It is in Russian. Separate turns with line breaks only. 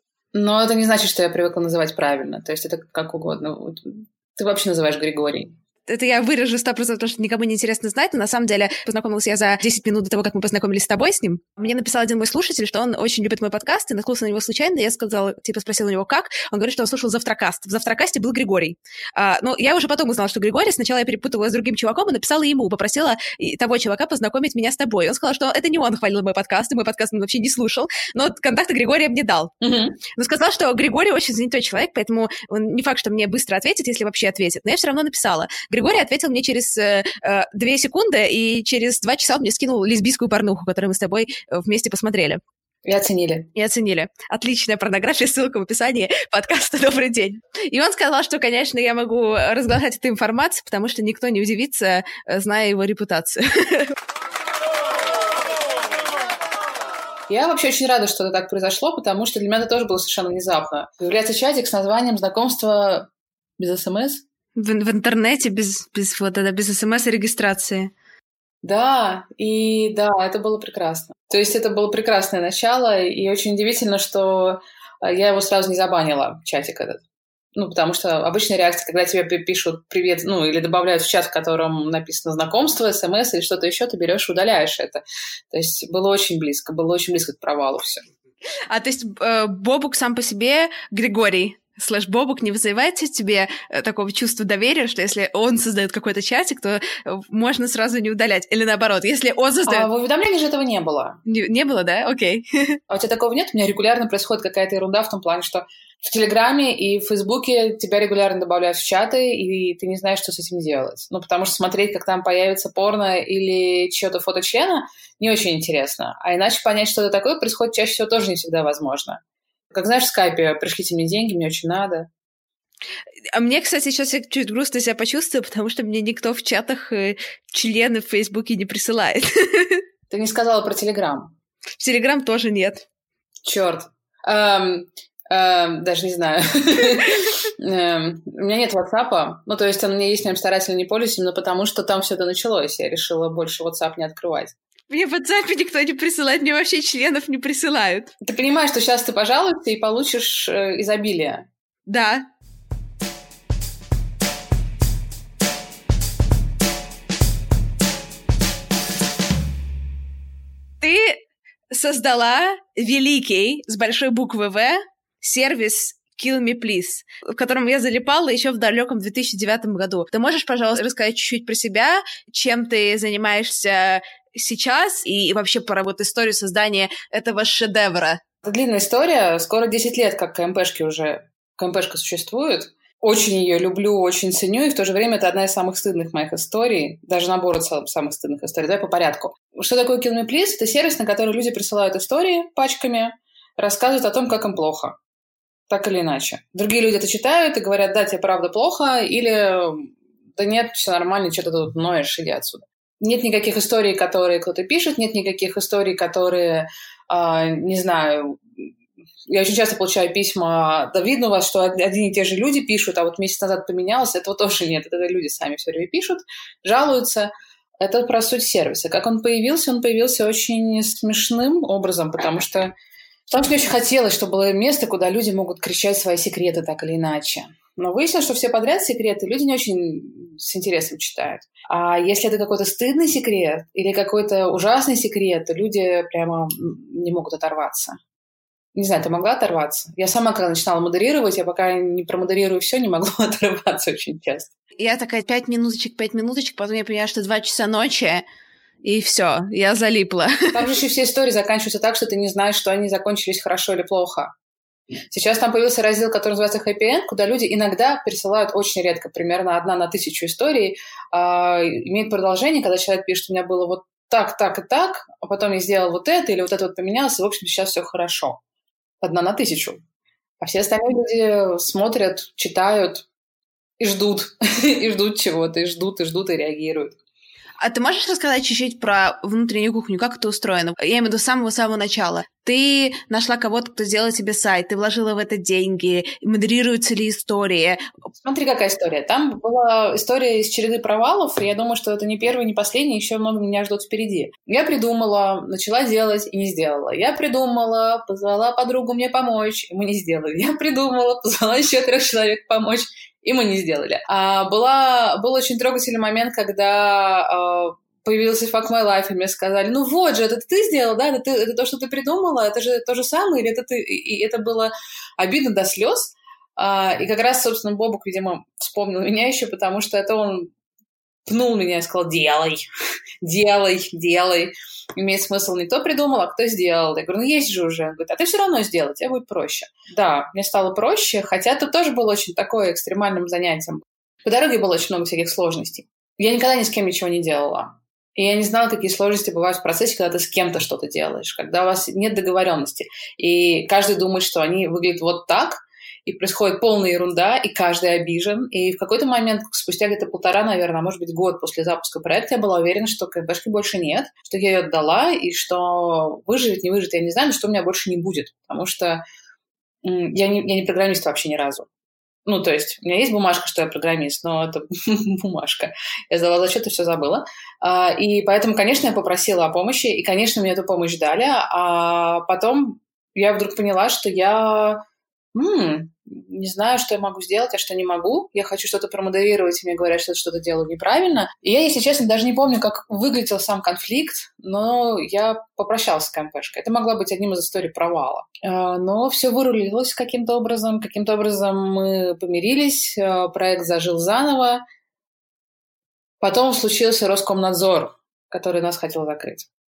Но это не значит, что я привыкла называть правильно. То есть это как угодно. Ты вообще называешь Григорий
это я выражу 100%, потому что никому не интересно знать, но на самом деле познакомилась я за 10 минут до того, как мы познакомились с тобой с ним. Мне написал один мой слушатель, что он очень любит мой подкаст, и наткнулся на него случайно, я сказала, типа, спросила у него, как? Он говорит, что он слушал Завтракаст. В Завтракасте был Григорий. А, ну, я уже потом узнала, что Григорий, сначала я перепутала с другим чуваком и написала ему, попросила того чувака познакомить меня с тобой. Он сказал, что это не он хвалил мой подкаст, и мой подкаст он вообще не слушал, но контакты Григория мне дал. Mm-hmm. Но сказал, что Григорий очень занятой человек, поэтому он не факт, что мне быстро ответит, если вообще ответит. Но я все равно написала. Григорий ответил мне через э, э, две секунды, и через два часа он мне скинул лесбийскую порнуху, которую мы с тобой э, вместе посмотрели.
И оценили.
И оценили. Отличная порнография, ссылка в описании подкаста «Добрый день». И он сказал, что, конечно, я могу разглашать эту информацию, потому что никто не удивится, зная его репутацию.
Я вообще очень рада, что это так произошло, потому что для меня это тоже было совершенно внезапно. Появляется чатик с названием «Знакомство без СМС».
В, в интернете без, без, вот, да, без смс-регистрации.
Да, и да, это было прекрасно. То есть это было прекрасное начало, и очень удивительно, что а, я его сразу не забанила, чатик этот. Ну, потому что обычная реакция, когда тебе пишут привет, ну, или добавляют в чат, в котором написано знакомство, смс или что-то еще, ты берешь и удаляешь это. То есть было очень близко, было очень близко к провалу все.
А то есть э, Бобук сам по себе Григорий? Слэш Бобук не вызывает тебе э, такого чувства доверия, что если он создает какой-то чатик, то э, можно сразу не удалять? Или наоборот, если он создает...
А в уведомлении же этого не было.
Не, не было, да? Окей.
А у тебя такого нет? У меня регулярно происходит какая-то ерунда в том плане, что в Телеграме и в Фейсбуке тебя регулярно добавляют в чаты, и ты не знаешь, что с этим делать. Ну, потому что смотреть, как там появится порно или чье-то фото члена, не очень интересно. А иначе понять, что это такое, происходит чаще всего тоже не всегда возможно. Как знаешь, в скайпе пришлите мне деньги, мне очень надо.
А мне, кстати, сейчас я чуть грустно себя почувствую, потому что мне никто в чатах э, члены в Фейсбуке не присылает.
Ты не сказала про Телеграм.
В Телеграм тоже нет.
Черт. Эм, эм, даже не знаю. эм, у меня нет WhatsApp. Ну, то есть он меня есть, я старательно не пользуюсь, именно потому что там все это началось. Я решила больше WhatsApp не открывать.
Мне в WhatsApp никто не присылает, мне вообще членов не присылают.
Ты понимаешь, что сейчас ты пожалуйста и получишь э, изобилие.
Да. Ты создала великий с большой буквы В сервис Kill Me Please, в котором я залипала еще в далеком 2009 году. Ты можешь, пожалуйста, рассказать чуть-чуть про себя, чем ты занимаешься сейчас и вообще про вот историю создания этого шедевра?
Это длинная история. Скоро 10 лет, как КМПшки уже... КМПшка существует. Очень ее люблю, очень ценю, и в то же время это одна из самых стыдных моих историй, даже набор самых стыдных историй. Давай по порядку. Что такое Kill Me Please? Это сервис, на который люди присылают истории пачками, рассказывают о том, как им плохо. Так или иначе. Другие люди это читают и говорят, да, тебе правда плохо, или да нет, все нормально, что ты тут ноешь, иди отсюда. Нет никаких историй, которые кто-то пишет, нет никаких историй, которые, э, не знаю, я очень часто получаю письма, да видно у вас, что одни и те же люди пишут, а вот месяц назад поменялось, этого тоже нет. Это люди сами все время пишут, жалуются. Это про суть сервиса. Как он появился? Он появился очень смешным образом, потому что Потому что мне очень хотелось, чтобы было место, куда люди могут кричать свои секреты так или иначе. Но выяснилось, что все подряд секреты люди не очень с интересом читают. А если это какой-то стыдный секрет или какой-то ужасный секрет, то люди прямо не могут оторваться. Не знаю, ты могла оторваться? Я сама, когда начинала модерировать, я пока не промодерирую все, не могла оторваться очень часто.
Я такая пять минуточек, пять минуточек, потом я понимаю, что два часа ночи, и все, я залипла.
Там же еще все истории заканчиваются так, что ты не знаешь, что они закончились хорошо или плохо. Сейчас там появился раздел, который называется Happy End, куда люди иногда присылают очень редко, примерно одна на тысячу историй, э, имеет продолжение, когда человек пишет, у меня было вот так, так и так, а потом я сделал вот это или вот это вот поменялось, и, в общем, сейчас все хорошо. Одна на тысячу. А все остальные люди смотрят, читают и ждут, и ждут чего-то, и ждут, и ждут, и реагируют.
А ты можешь рассказать чуть-чуть про внутреннюю кухню, как это устроено? Я имею в виду с самого-самого начала. Ты нашла кого-то, кто сделал тебе сайт, ты вложила в это деньги, модерируются ли истории?
Смотри, какая история. Там была история из череды провалов, и я думаю, что это не первый, не последний, еще много меня ждут впереди. Я придумала, начала делать и не сделала. Я придумала, позвала подругу мне помочь, и мы не сделали. Я придумала, позвала еще трех человек помочь, и мы не сделали. А была, был очень трогательный момент, когда а, появился Fuck My Life, и мне сказали, ну вот же, это ты сделал, да, это, ты, это то, что ты придумала, это же то же самое, или это ты... И это было обидно до слез. А, и как раз, собственно, Бобук, видимо, вспомнил меня еще, потому что это он пнул меня и сказал, делай, делай, делай. Имеет смысл не кто придумал, а кто сделал. Я говорю, ну есть же уже. Он говорит, а ты все равно сделай, тебе будет проще. Да, мне стало проще, хотя это тоже было очень такое экстремальным занятием. По дороге было очень много всяких сложностей. Я никогда ни с кем ничего не делала. И я не знала, какие сложности бывают в процессе, когда ты с кем-то что-то делаешь, когда у вас нет договоренности. И каждый думает, что они выглядят вот так, и происходит полная ерунда, и каждый обижен. И в какой-то момент, спустя где-то полтора, наверное, может быть год после запуска проекта, я была уверена, что КПшки больше нет, что я ее отдала, и что выживет, не выживет, я не знаю, но что у меня больше не будет. Потому что я не, я не программист вообще ни разу. Ну, то есть, у меня есть бумажка, что я программист, но это бумажка. Я сдала зачет и все забыла. А, и поэтому, конечно, я попросила о помощи, и, конечно, мне эту помощь дали. А потом я вдруг поняла, что я м-м, не знаю, что я могу сделать, а что не могу. Я хочу что-то промодерировать, и мне говорят, что я что-то делаю неправильно. И я, если честно, даже не помню, как выглядел сам конфликт, но я попрощалась с КМПшкой. Это могла быть одним из историй провала. А, но все вырулилось каким-то образом. Каким-то образом мы помирились, а, проект зажил заново. Потом случился Роскомнадзор, который нас хотел закрыть.